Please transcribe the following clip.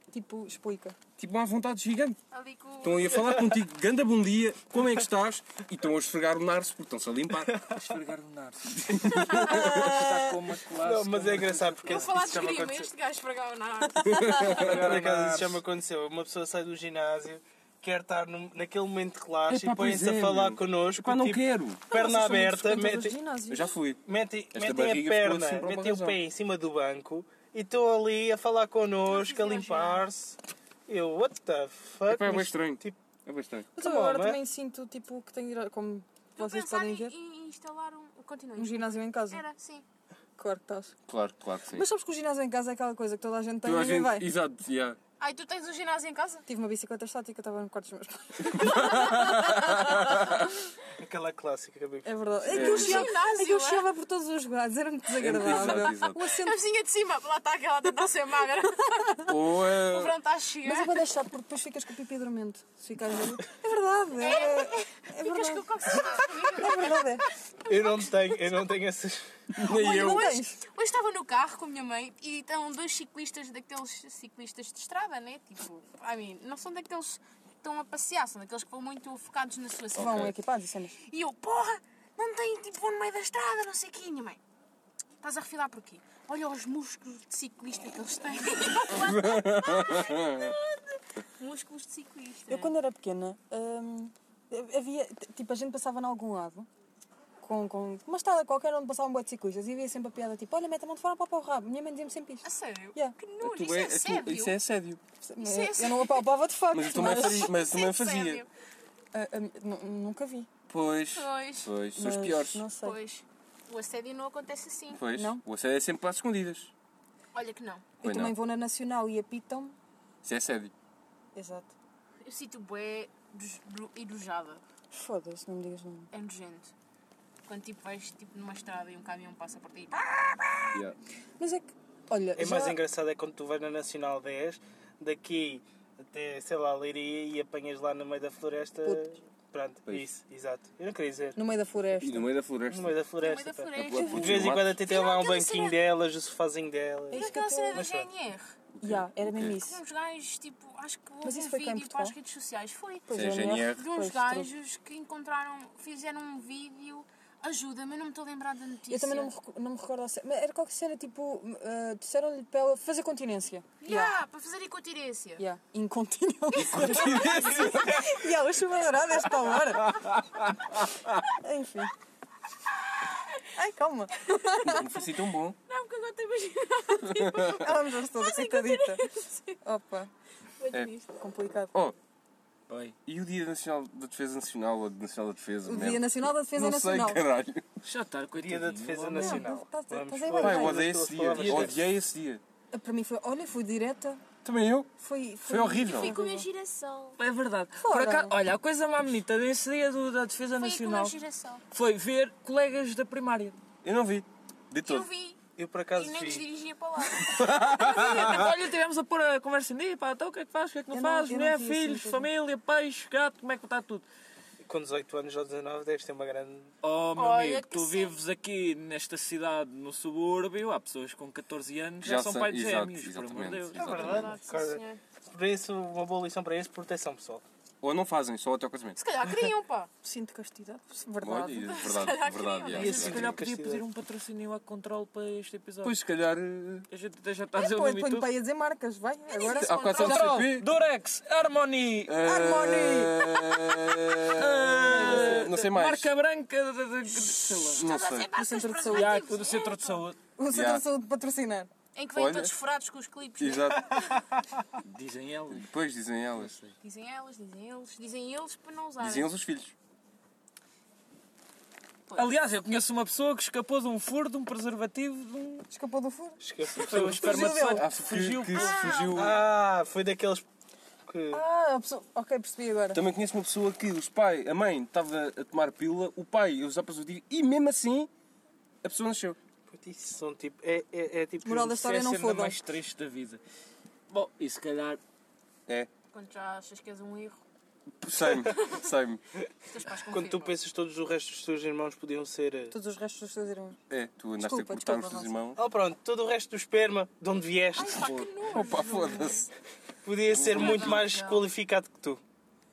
Tipo, explica. Tipo, um à vontade gigante. Ali com Então, Estão aí a falar contigo, ganda bom dia, como é que estás? E estão a esfregar o narço porque estão-se a limpar. Esfregar o narco. Está com uma classe. Não, mas é engraçado porque Eu isso vou falar de já me esgrima, aconteceu. este gajo esfregava na arte. Por acaso isso já me aconteceu. Uma pessoa sai do ginásio, quer estar num- naquele momento de relaxe Epá, e põe-se pois é, a falar meu. connosco. Epá, não tipo, quero. Perna Vocês são muito aberta, frequentadores de metem ginásio. Eu já fui. mete, Esta metem a barriga ficou perna, assim por uma metem o razão. pé em cima do banco e estão ali a falar connosco, a Não consigo imaginar. limpar-se. Eu, what the fuck? Epá, é bem Mas, estranho. Tipo, É bastante. Mas Tá eu bom, agora não é? também sinto, tipo, que tenho de ir, a- como Estou a vocês pensar podem em, ver, em instalar um. Continua. um ginásio em casa. Era, sim. Claro que estás. Claro, claro que sim. Mas sabes que o ginásio em casa é aquela coisa que toda a gente tem e Toda a ninguém gente- vai. Exato, yeah. Ai, tu tens um ginásio em casa? Tive uma bicicleta estática, estava no quarto dos meus pais. aquela clássica que eu É verdade. Aquilo chiava, Ginásio, aquilo é? chiava por todos os lugares, era muito exato, desagradável. exato. O A assento vizinha de cima, lá está aquela a tentar ser magra. Ou O tá é. verão está a Mas é chegar. para deixar, porque depois ficas com o pipi dormente. Se ficares ali. É verdade, é, é Ficas com verdade. o coxo. É verdade, é. Eu não tenho, eu não tenho essas. Nem eu. Não Hoje, tens? hoje estava no carro com a minha mãe e estão dois ciclistas daqueles ciclistas de estrada, né? Tipo, a mim, não são daqueles que estão a passear, são daqueles que vão muito focados na sua saúde. Vão equipados e cenas. E eu, porra, não tem tipo vou no meio da estrada, não sei o quê, minha mãe. Estás a refilar porquê? Olha os músculos de ciclista que eles têm. músculos de ciclista. Eu quando era pequena, hum, havia, t- tipo, a gente passava em algum lado, com, com uma estrada qualquer onde passavam boa de ciclistas, e havia sempre a piada tipo, olha, mete a mão de fora para o rabo. Minha mãe dizia-me sempre isto. A sério? Yeah. Que nojo, Tu isso é, é- é tu- sério? Isso é assédio. Ah, Isso é Eu- eu não apalpava de facto, Mas mas, eu também faria. Mas eu também Isso é fazia. sério. a- a mi- nu- nunca vi. Pois. Pois, Pois. São os Mas piores. Não sei. pois. O assédio não acontece assim. Pois. Não? O assédio é sempre às escondidas. Olha que não. Eu Pois também não. vou na Nacional e apitam-me. Isso é assédio. Exato. Eu sinto bué dos- do- enojada. Foda-se, não me digas nada. É nojento. Quando tipo vais tipo, numa estrada e um caminhão passa por ti. Yeah. Mas é que, olha, É já- mais engraçado é quando tu vais na Nacional 10, daqui até, sei lá, Leiria e apanhas lá no meio da floresta. Putos. Pronto, Pois. isso, exato. Eu não queria dizer. no meio da floresta. E no meio da No floresta. meio da No meio floresta. da tá- pá. floresta. Pô, De vez em Mato. quando até tem lá um Aquela banquinho cena- delas, o sofazinho delas. É isso que eu Aquela estou- cena da Mas pronto. GNR. Já, era mesmo Com isso. uns gajos, tipo, acho que houve Mas isso um foi cá em vídeo para as Portugal? redes sociais. Foi. Pois Sim, GNR. De uns pois, tudo. gajos que encontraram, fizeram um vídeo. Ajuda, mas não me estou a lembrar da notícia. Eu também não me, recu- não me recordo a cena. Mas era qualquer cena tipo. ah, Disseram-lhe para ela fazer continência. Yeah, para fazer incontinência. Yeah. Incontinência. yeah, hoje vai adorar desta hora. Enfim. Ai, calma. Não foi assim tão bom. Não, porque agora estou a Ela me gostou, coitadita. Opa, É. imaginar nisto. complicado. Oh, Oi. e o Dia Nacional da Defesa Nacional ou de Nacional da Defesa? O merda? Dia Nacional da Defesa não Nacional. sei, caralho. Já está, coitadinho. Dia da Defesa Vamos lá. Nacional. tá- tá- Vamos tá bem falar Pá, eu das odeio tuas esse dia. palavras. Odiei esse dia. Para mim foi. Olha, foi direta. Também eu. Foi. Foi horrível. Fui comer girassol. É verdade. Por Fora. acaso, olha, a coisa mais bonita desse dia do- da Defesa Fui comer Nacional girassol. foi ver colegas da primária. Eu não vi. De Eu todo. vi. Eu por E é acaso nem nos vi. dirigia para lá. Olha, tivemos a pôr a conversa em dia, pá, então o que é que faz, o que é que não Eu não- faz, eu não mulher, vi isso, filhos, não vi. família, peixe, gato, como é que está tudo? Com 18 anos ou 19 deves ter uma grande. Oh, meu Olha amigo, que tu sim. vives aqui nesta cidade, no subúrbio, há pessoas com 14 anos já, Já são são- pai de exato, gêmeos, por amor de exatamente, Deus. exato. É Verdade, sim, Cara, senhor. Por isso, uma boa lição para isso, proteção pessoal. Ou não fazem, só até o casamento. Se calhar queriam, pá. Sinto castidade. Olha, Verdade. calhar verdade, verdade. queriam, yeah, não é? E se yeah. calhar podia pedir um patrocínio a controle para este episódio. Pois, se calhar. eh, A gente até já está a dizer o Põe- nome e Põe-me para tudo. aí a dizer marcas, vai. Agora. Há quase um Control. ao Control, CP. Durex, Harmony, Eh, Não sei mais. marca branca, de- de- de- sei lá. Não Estás a sei. ser barcas centro de para saúde. Já, ativos, do é, centro de pá. saúde. Um centro Yeah. de saúde patrocinar. Em que vêm Olha. todos furados com os clipes. né? Exato. Dizem eles. Depois dizem elas. Dizem elas, dizem eles, dizem eles para não usarem. Dizem eles os filhos. Aliás, eu conheço uma pessoa que escapou de um furo, de um preservativo, de um. Escapou do furo. Esqueci. Foi um espermatozoide Ah, que fugiu. que fugiu. Ah, foi daqueles. que. Ah, a pessoa... ok, percebi agora. Também conheço uma pessoa que os pai, a mãe estava a tomar pílula, o pai a usar preservativo e mesmo assim a pessoa nasceu. Puto, isso são tipo. É, é, é tipo. Moral da Isso é história a não cena foda. mais triste da vida. Bom, e se calhar É, Quando já achas que és um erro, sei-me, sei-me. os teus pais Quando tu confirmam. pensas todos os restos dos teus irmãos podiam ser. eh, Todos os restos dos seus irmãos. É, tu andaste Desculpa, a cortar os desculpa, teus Gonçalo. irmãos. Oh pronto, todo o resto do esperma, de onde vieste, Ai, pá, que nojo. Opa, foda-se. podia ser muito mais não. qualificado que tu.